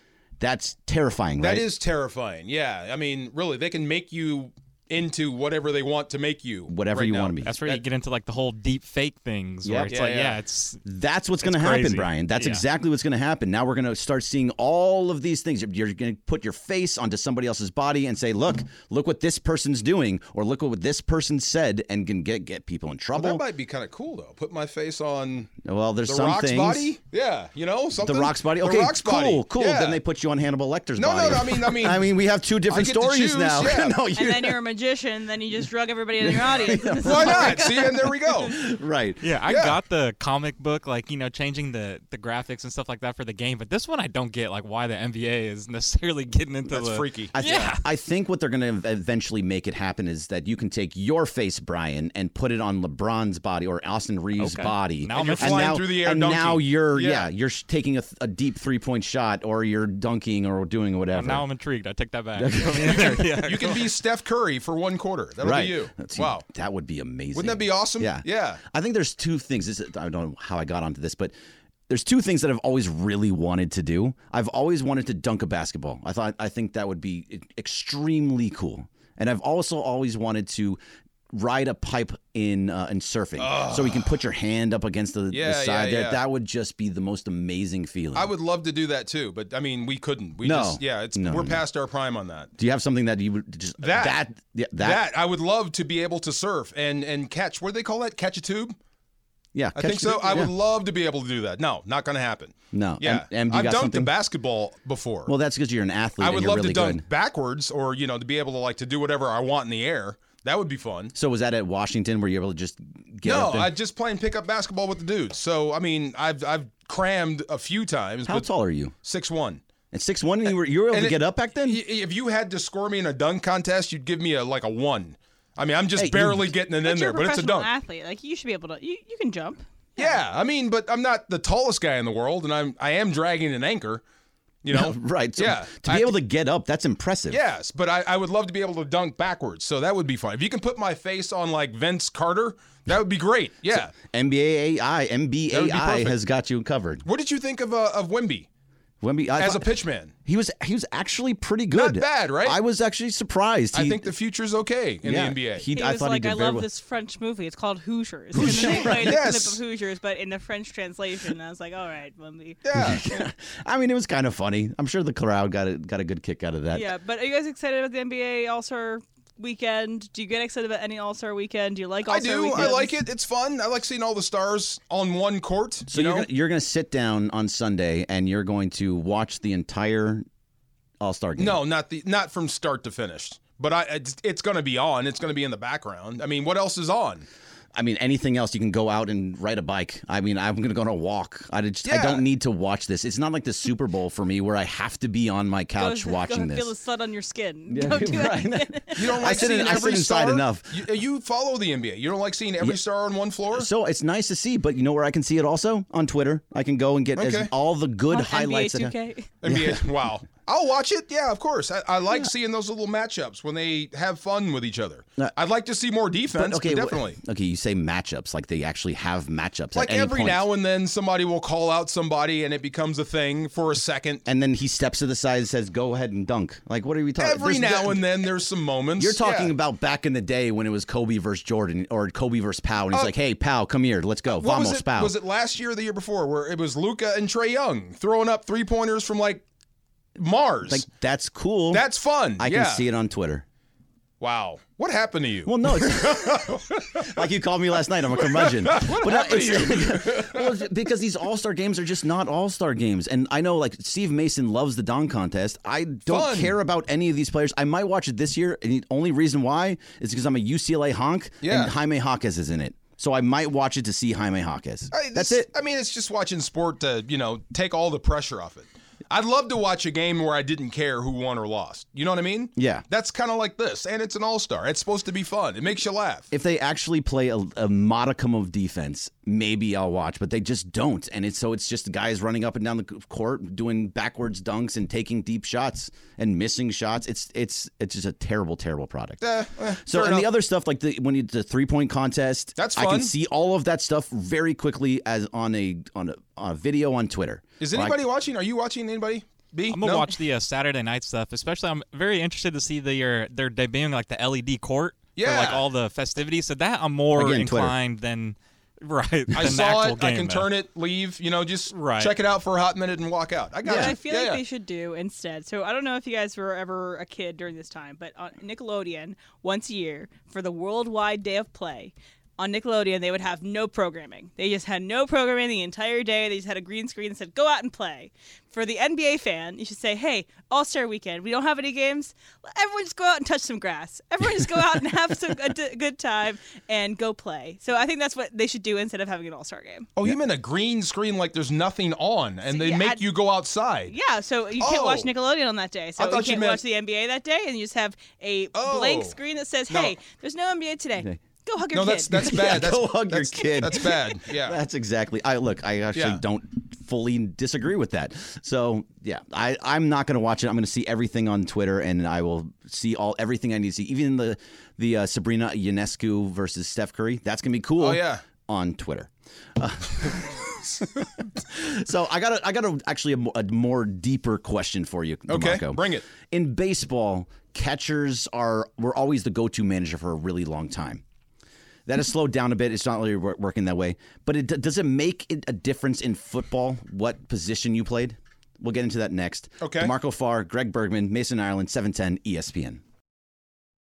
That's terrifying, That right? is terrifying. Yeah. I mean, really, they can make you into whatever they want to make you. whatever right you now. want to be. That's where you get into like the whole deep fake things Yeah. where it's Yeah, like, yeah. yeah, it's That's what's going to happen, crazy. Brian. That's Yeah. exactly what's going to happen. Now we're going to start seeing all of these things. You're- You're going to put your face onto somebody else's body and say, "Look, look what this person's doing," or "Look what this person said," and can get get people in Well, trouble. that might be kind of cool though. Put my face on Well, there's the some Rock's things. body. Yeah, you know The something. Rock's body. The Okay, Rock's cool, body. cool. Yeah. Then they put you on Hannibal Lecter's No, no, body. no, I mean- I mean- I mean, we have two different get to stories choose, now. yeah. no, And you then you're a magician, then you just drug everybody in your audience. Why not? See, and there we go. right. yeah. I Yeah. got the comic book, like you know, changing the the graphics and stuff like that for the game, but this one I don't get, like why the NBA is necessarily getting into That's the freaky. I, th- I think what they're going to eventually make it happen is that you can take your face, Brian, and put it on LeBron's body or Austin Reeves' Okay. body. Now And you're I'm flying through the air and now dunking. you're, yeah, Yeah. you're sh- taking a, th- a deep three point shot or you're dunking or doing whatever. Now I'm intrigued. I take that back. Put me in there. Yeah. You can be Steph Curry for one quarter. That'll right. be you. That's- Wow. That would be amazing. Wouldn't that be awesome? Yeah. Yeah. I think there's two things. This is, I don't know how I got onto this, but there's two things that I've always really wanted to do. I've always wanted to dunk a basketball. I thought I think that would be e, extremely cool, and I've also always wanted to ride a pipe in uh, in surfing, so you can put your hand up against the, the Yeah, yeah, side there. yeah. That would just be the most amazing feeling. I would love to do that too, but I mean, we couldn't. We Uh-huh. No. just yeah, it's No, we're no, no. past our prime on that. do you have something that you would just uh, That- that yeah, that, That I would love to be able to surf and and catch. What do they call that? Catch a tube? yeah? I catch think the- so. I would yeah. love to be able to do that. No, not going to happen. No. Yeah, And- and you I've got dunked something? a basketball before. Well, that's because you're an athlete. I and would you're love really to dunk good. backwards, or you know, to be able to like to do whatever I want in the air. That would be fun. So was that at Washington? Were you able to just get no, up there? I just playing pickup basketball with the dudes. So I mean, I've I've crammed a few times, How but tall are you? six one. At six one, you were you were able And to it- get up back then. If you had to score me in a dunk contest, you'd give me a like a one. I mean, I'm just Hey, you- barely getting it in you're there, a but it's a professional dunk. athlete. Like you should be able to. You, you can jump. Yeah, I mean, but I'm not the tallest guy in the world, and I'm I am dragging an anchor, you know. Right. So yeah. To be able to get up, that's impressive. Yes, but I, I would love to be able to dunk backwards, so that would be fun. If you can put my face on like Vince Carter, that would be great. Yeah. NBA AI, That would MBAI be perfect. has got you covered. what did you think of uh, of Wimby Wemby, I as a thought- pitchman? he was he was actually pretty good. bad, right? I was actually surprised. I He- think the future's okay in yeah, the NBA. He, He I was thought he like, did I very love well. this French movie. It's called Hoosiers. And then they played a Oh, Yes. clip of Hoosiers, but in the French translation. And I was like, all right, Wimby. yeah. I mean, it was kind of funny. I'm sure the crowd got a, got a good kick out of that. Yeah, but are you guys excited about the NBA All Star weekend? Do you get excited about any All Star weekend? Do you like All I Star do. I like it. It's fun. I like seeing all the stars on one court. So you you know, are gonna, you're going to sit down on Sunday and you're going to watch the entire All Star game. no, not the not from start to finish. But I, it's, it's going to be on. It's going to be in the background. I mean, what else is on? I mean anything else. You can go out and ride a bike. I mean, I'm going to go on a walk. I just I Yeah. don't need to watch this. It's not like the Super Bowl for me where I have to be on my Go- couch go watching Feel the this. sweat on your skin. Don't do that. Right. You don't I like sit in- seeing I sit every inside star? enough. You, uh, you follow the NBA. You don't like seeing every star on one floor. So it's nice to see, but you know where I can see it also on Twitter. I can go and get as- Okay. all the good On highlights. NBA that- 2K. NBA. Wow. I'll watch it. Yeah, of course. I, I like seeing those little matchups when they have fun with each other. I'd like to see more But defense. okay, but wh- definitely. Okay, you say matchups like they actually have matchups. Like at any every point. now and then, somebody will call out somebody, and it becomes a thing for a second. and then he steps to the side and says, "Go ahead and dunk." Like, what are we talking? Every now and then, there's some uh, moments. You're talking Yeah. about back in the day when it was Kobe versus Jordan or Kobe versus Powell, and he's like, "Hey, Powell, come here, let's go, Oh. Uh, What vamos, was it? Powell." Was it last year or the year before where it was Luca and Trey Young throwing up three pointers from like Mars? like that's cool. That's fun. I yeah. can see it on Twitter. Wow. What happened to you? Well, no, it's like you called me last night. I'm a curmudgeon. but no, it's, well, it's because these All Star games are just not All Star games, and I know like Steve Mason loves the dunk contest. I don't Fun. care about any of these players. I might watch it this year, and the only reason why is because I'm a UCLA honk, Yeah. and Jaime Hawkes is in it. So I might watch it to see Jaime Hawkes. I- That's this- it. I mean, it's just watching sport to you know take all the pressure off it. I'd love to watch a game where I didn't care who won or lost. You know what I mean? Yeah. That's kind of like this, and it's an all star. It's supposed to be fun. It makes you laugh. If they actually play a, a modicum of defense, maybe I'll watch. But they just don't, and it's so it's just guys running up and down the court, doing backwards dunks and taking deep shots and missing shots. It's it's it's just a terrible, terrible product. Eh, eh, So fair and the enough. other stuff like the when you the three point contest, That's I can fun. see all of that stuff very quickly as on a on a, on a video on Twitter. is Like- anybody watching? Are you watching anybody? B. I'm gonna No? watch the uh, Saturday night stuff, especially. I'm very interested to see the uh, they're debuting like the LED court for like Yeah. all the festivities. So that I'm more Again, Twitter. inclined than right. I than the saw actual it. Game, I can though. turn it, leave. You know, just Right. check it out for a hot minute and walk out. I got What you. I feel Yeah, like yeah. they should do instead. So I don't know if you guys were ever a kid during this time, but on Nickelodeon, once a year for the worldwide day of play, on Nickelodeon they would have no programming. They just had no programming the entire day. They just had a green screen that said "Go out and play." For the NBA fan, you should say, "Hey, All Star Weekend, we don't have any games. Let Everyone just go out and touch some grass. Everyone just go out and have some a d- good time and go play." So I think that's what they should do instead of having an All Star game. Oh, you meant a green screen like there's nothing on, and they yeah, make I- you go outside. Yeah, so you can't watch Oh. Nickelodeon on that day. So I you thought you can't meant- watch the NBA that day, and you just have a blank Oh. screen that says, No. "Hey, there's no NBA today. Go hug No, your kid." that's that's Yeah, bad. that's, go hug your that's- kid. That's bad. Yeah. That's exactly. I look. I actually Yeah. don't fully disagree with that. So yeah, I I'm not going to watch it. I'm going to see everything on Twitter, and I will see all everything I need to see. Even the the uh, Sabrina Ionescu versus Steph Curry. That's going to be cool. Oh, yeah. on Twitter. Uh, so I got a, I got a, actually a, mo- a more deeper question for you, Okay, DeMarco. bring it. In baseball, catchers are were always the go-to manager for a really long time. That has slowed down a bit. It's not really wor- working that way. But it, d- does it make it a difference in football what position you played? We'll get into that next. Okay. Marco Farr, Greg Bergman, Mason Ireland, E 710 ESPN.